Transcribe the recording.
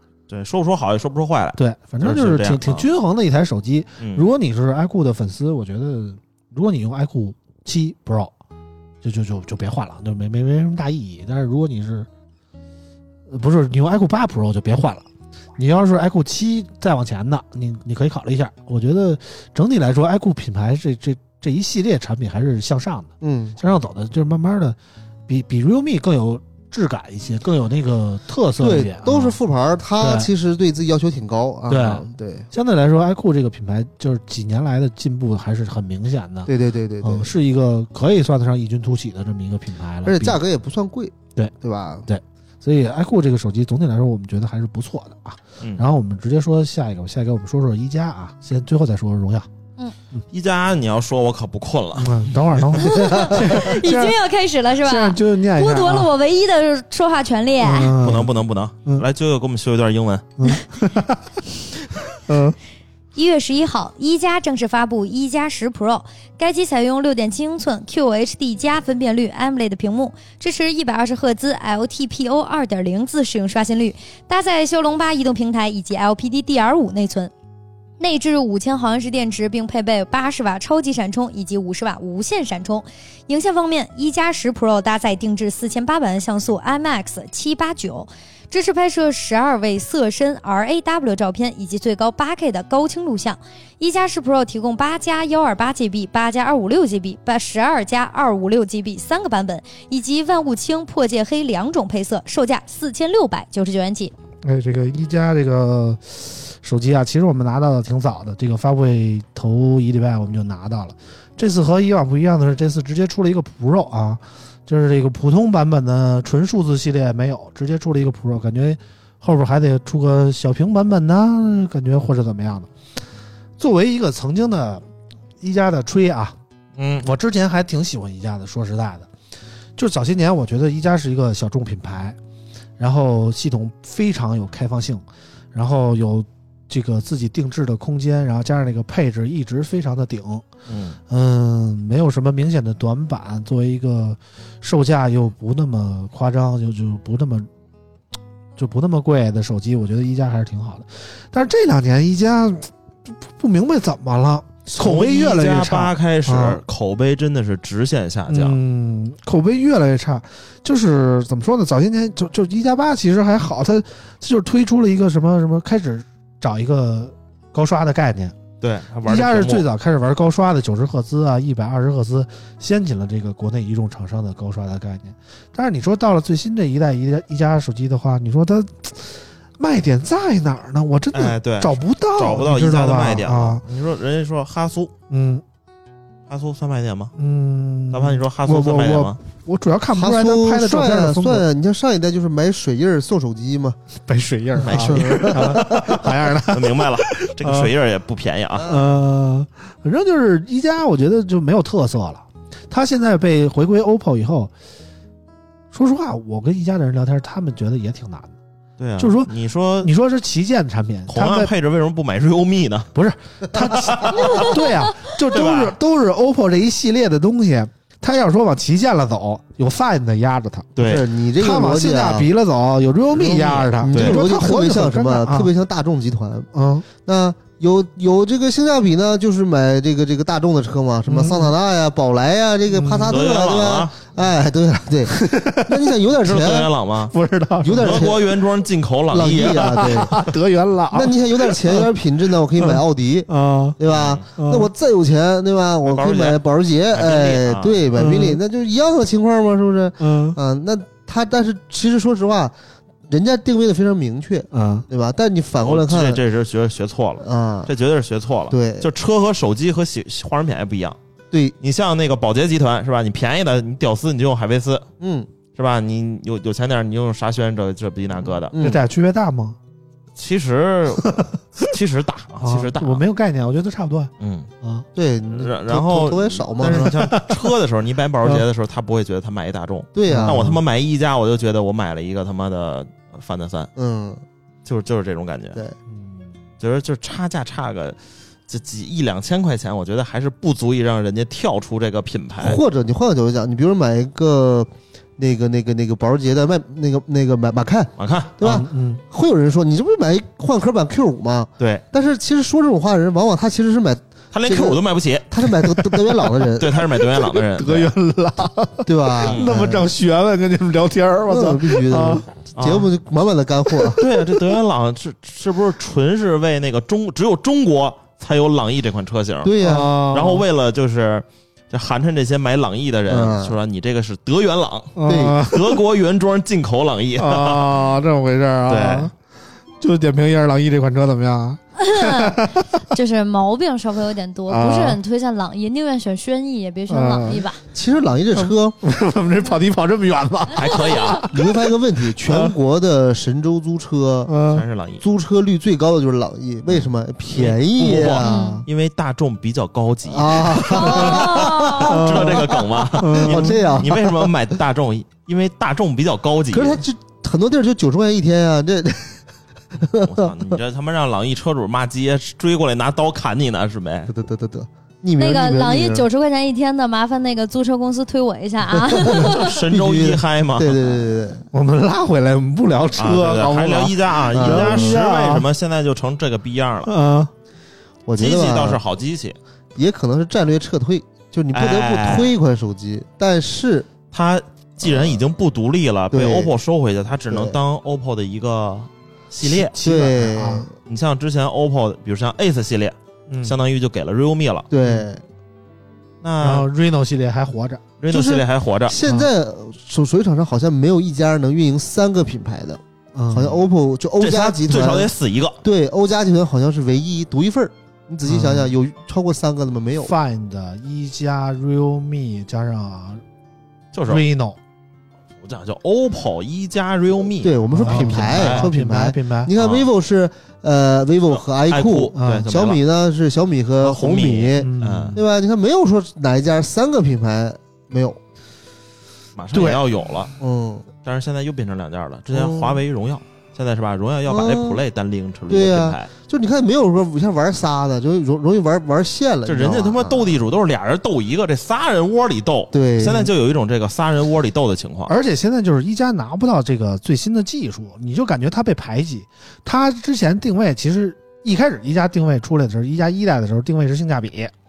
对对，说不说好也说不出坏来。对，反正就就是是这挺样挺啊均衡的一台手机。嗯，如果你是 iQOO 的粉丝，我觉得如果你用 iQOO 七 Pro，就就就就别换了，就没没没什么大意义。但是如果你是呃不是你用 iQOO 八 Pro 就别换了。你要是 iQOO 七再往前的，你你可以考虑一下。我觉得整体来说，iQOO 品牌这这这一系列产品还是向上的。嗯，向上走的，就是慢慢的比比 realme 更有质感一些，更有那个特色一对点啊。，都是复牌儿，它对其实对自己要求挺高啊。对相对来说，iQOO 这个品牌就是几年来的进步还是很明显的。对对对对对嗯，是一个可以算得上异军突起的这么一个品牌了，而且价格，格也不算贵，对对吧？所以 iQOO 这个手机总体来说，我们觉得还是不错的啊。嗯然后我们直接说下一个，下一个我们说说一加啊，先最后再说说荣耀。一加你要说，我可不困了。嗯，等会儿，等会儿，已经要开始了是吧这？样 就念一下、剥啊，夺了我唯一的说话权利。嗯，不能不能不能！嗯来，啾啾，给我们学一段英文。嗯，一月十一号，一加正式发布一加十 Pro，该机采用六点七英寸 QHD 加分辨率 AMOLED 屏幕，支持一百二十赫兹 LTPO 二点零自适应刷新率，搭载骁龙八移动平台以及 LPDDR5 内存。内置五千毫安时电池，并配备八十瓦超级闪充以及五十瓦无线闪充。影像方面，一加十 Pro 搭载定制四千八百万像素 IMX 七八九，支持拍摄十二位色深 RAW 照片以及最高八 K 的高清录像。一加十 Pro 提供八加幺二八 GB、八加二五六 GB、八十二加二五六 GB 三个版本，以及万物青、破戒黑两种配色，售价四千六百九十九元起。哎，这个一加这个手机啊，其实我们拿到的挺早的，这个发布会头一礼拜我们就拿到了。这次和以往不一样的是，这次直接出了一个 Pro 啊，就是这个普通版本的纯数字系列没有，直接出了一个 Pro，感觉后边还得出个小屏版本呢，感觉或者怎么样的。作为一个曾经的一加的吹啊，嗯，我之前还挺喜欢宜家的，说实在的，就是早些年我觉得宜家是一个小众品牌，然后系统非常有开放性，然后有这个自己定制的空间，然后加上那个配置一直非常的顶，嗯，嗯，没有什么明显的短板，作为一个售价又不那么夸张，就就不那么就不那么贵的手机，我觉得一加还是挺好的。但是这两年一加不不明白怎么了，口碑越来越从一加差八开始啊，口碑真的是直线下降。嗯，口碑越来越差。就是怎么说呢？早些年就就一加八其实还好，它它就是推出了一个什么什么，开始找一个高刷的概念。对，他玩一这加是屏幕最早开始玩高刷的，九十赫兹啊，一百二十赫兹，掀起了这个国内一众厂商的高刷的概念。但是你说到了最新这一代一加一加手机的话，你说它卖点在哪儿呢？我真的哎，对，找不到，找不到你知一加道的吧卖点了啊。你说人家说哈苏，嗯哈苏算卖点吗？嗯，大潘，你说哈我苏算卖点我吗？我主要看不出哈来他苏拍的照片算的风格，算，你像上一代就是买水印儿送手机嘛，白水印儿啊，买水印 儿，好样的。明白了，这个水印儿也不便宜啊。呃，反正就是一加，我觉得就没有特色了。它现在被回归 OPPO 以后，说实话，我跟一加的人聊天，他们觉得也挺难的。对啊，就是说你说你说是旗舰产品，同他样们配置为什么不买 realme 呢？它 对呀、就都对是吧都是 OPPO 这一系列的东西。他要说往旗舰了走，有 Find 压着他；对，是你这个他往逻性辑价啊，比了走，有 Realme Realme 压着他。你这你说个逻辑他特活别得像很什尴尬么？啊特别像大众集团。嗯那有有这个性价比呢，就是买这个这个大众的车嘛，什么嗯桑塔纳呀、宝来呀、这个帕萨特嗯德元啊，对朗吧啊？，哎，对了， 对。那你想有点知道德钱，元朗吗？不知道有点德钱，国原装进口朗朗逸逸， 啊， 对。德元了啊那你想有点钱，有点品质呢，我可以买奥迪，嗯啊，对吧？那那我再有钱，对吧？我可以买保时捷，哎，买宾啊嗯对，买宾利，那就一样的情况嘛，是不是？嗯啊，那他但是其实说实话，人家定位的非常明确，嗯对吧？但你反过来嗯哦这看这是学学错了，啊，这绝对是学错了。对就车和手机和洗化妆品还不一样。对，你像那个宝洁集团是吧？你便宜的，你屌丝你就用海飞丝嗯，是吧？你有有钱点儿你就用啥轩这这逼那哥的。嗯这俩区别大吗？其实 其实大，啊，其实大啊，我没有概念，我觉得都差不多嗯。啊。对，然然后头头也少嘛但，是你像车的时候，你买保时捷的时候，他不会觉得他买一大 众。对呀，那我他妈买一加，我就觉得我买了一个他妈的范德三，嗯，就是就是这种感觉，对，觉得就是差价差个这几一两千块钱，我觉得还是不足以让人家跳出这个品牌。或者你换个角度讲，你比如买一个那个那个那个保时捷的迈那个那个马马看，我啊看对吧？嗯，会有人说你这不是买一换壳版 Q 五吗？对但是其实说这种话的人，往往他其实是买他连这 Q 个五都买不起，他是买德德德元朗的人， 对，他是买德元朗的人，德云了，对吧？哎嗯那么长学问跟你们聊天儿，我那操！必须的啊，啊节目就满满的干货。对啊，这德元朗是是不是纯是为那个中只有中国才有朗逸这款车型？对啊呀，然啊然后为了就是这寒碜这些买朗逸的人，嗯就说你这个是德元朗，啊德国原装进口朗逸。啊，这么回事儿啊？对，就是点评一下朗逸这款车怎么样？ 啊就是毛病稍微有点多，啊不是很推荐朗逸，宁愿选轩逸也别选朗逸吧。其实朗逸这车， 我们这跑题跑这么远 吗？还可以 啊，你会发现一个问题：全国的神州租车嗯全是朗逸，租车率最高的就是朗逸，为什么？便宜呀！因为大众比较高级，啊，哦，知道这个梗吗？哦这样，你为什么买大众？因为大众比较高级。可是它这很多地儿就九十块钱一天啊，这我操，你这他妈让朗逸车主骂街，追过来拿刀砍你呢是没？ 得得得得得，匿名 那匿个名朗匿逸名九十块钱一天的，麻烦那个租车公司推我一下啊。 神州一嗨吗？对对对对对，我们拉回来，我们不聊车啊，对对好不还聊好？一加啊，一聊加一十加啊为什么现在就成这个逼样了？嗯我觉机得器吧倒是好机器，也可能是战略撤退，就是你不得哎不推一款手机，但是它既然已经不独立了，被对 OPPO 收回去，它只能对当 OPPO 的一个系列。对啊你像之前 OPPO，比如像 Ace 系列，嗯相当于就给了 Realme 了。对，嗯然后那 Reno 系列还活着， Reno 就是系列还活着，现在手手机厂商好像没有一家能运营三个品牌的，好好像 OPPO 就欧这家仨集嗯最少得团，死一个。对欧家集团好像是唯一独一份儿。你仔细想嗯想，有超过三个的吗？没有。 Find 一加 Realme 加上就是 Reno，我讲叫 OPPO 一加 Realme，对我们说啊品品牌牌，说品牌。品牌你看啊 vivo 是呃 vivo 和爱酷，啊对，就没了小米呢是小米和和红红米，嗯嗯对吧？你看没有说哪一家三个品牌没有，马上也对要有了，嗯，但是现在又变成两件了。之哦前华为、荣耀，现在是吧？荣耀要把这哦 Play 单拎成一个对呀品牌，就你看没有说像玩仨的，就容容易玩玩线了。就你知道人家他妈吧斗地主都是俩人斗一个，这仨人窝里斗。对，现在就有一种这个仨人窝里斗的情况。而且现在就是一加拿不到这个最新的技术，你就感觉它被排挤。它之前定位其实一开始一加定位出来的时候，一加一代的时候定位是性价比，